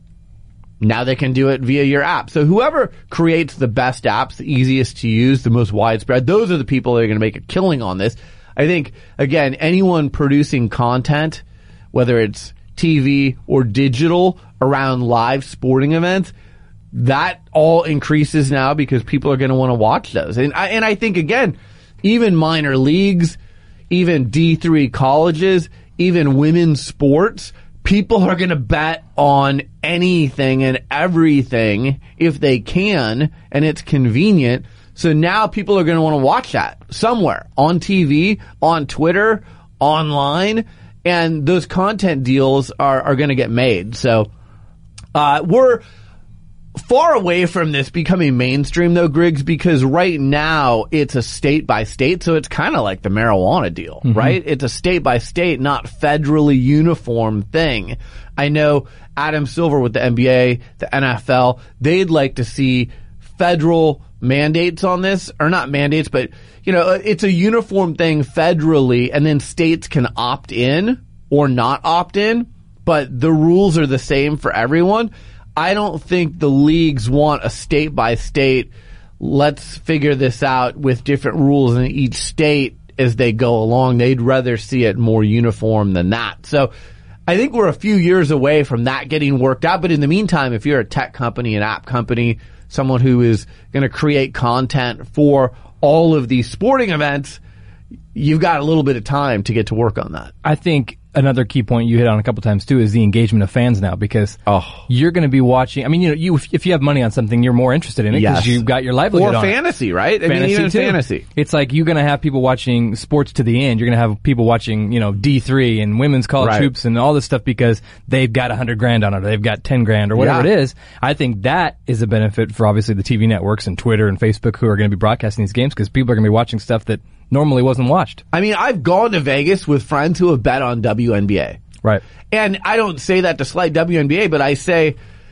now they can do it via your app. So whoever creates the best apps, the easiest to use, the most widespread, those are the people that are going to make a killing on this. I think, again, anyone producing content, whether it's TV or digital around live sporting events, that all increases now because people are going to want to watch those. And I, and I think again, even minor leagues, even D3 colleges, even women's sports, people are going to bet on anything and everything if they can and it's convenient. So now people are going to want to watch that somewhere on TV, on Twitter, online and those content deals are, are going to get made. So, uh, we're far away from this becoming mainstream though, Griggs, because right now it's a state by state. So it's kind of like the marijuana deal, mm-hmm. right? It's a state by state, not federally uniform thing. I know Adam Silver with the NBA, the NFL, they'd like to see federal mandates on this, or not mandates, but you know, uh, it's a uniform thing federally, and then states can opt in or not opt in, but the rules are the same for everyone. I don't think the leagues want a state by state. Let's figure this out with different rules in each state as they go along. They'd rather see it more uniform than that. So I think we're a few years away from that getting worked out. But in the meantime, if you're a tech company, an app company, someone who is going to create content for all of these sporting events, you've got a little bit of time to get to work on that. I think another key point you hit on a couple times too is the engagement of fans now because Oh. you're going to be watching. I mean, you know, you if, if you have money on something, you're more interested in it because Yes. you've got your livelihood or on it. fantasy, right? I fantasy mean, even too. fantasy. It's like you're going to have people watching sports to the end. You're going to have people watching, you know, D3 and women's college Right. hoops and all this stuff because they've got a hundred grand on it or they've got 10 grand or whatever Yeah. it is. I think that is a benefit for obviously the TV networks and Twitter and Facebook who are going to be broadcasting these games because people are going to be watching stuff that normally wasn't watched. I mean, I've gone to Vegas with friends who have bet on WNBA. Right. And I don't say that to slight WNBA, but I say,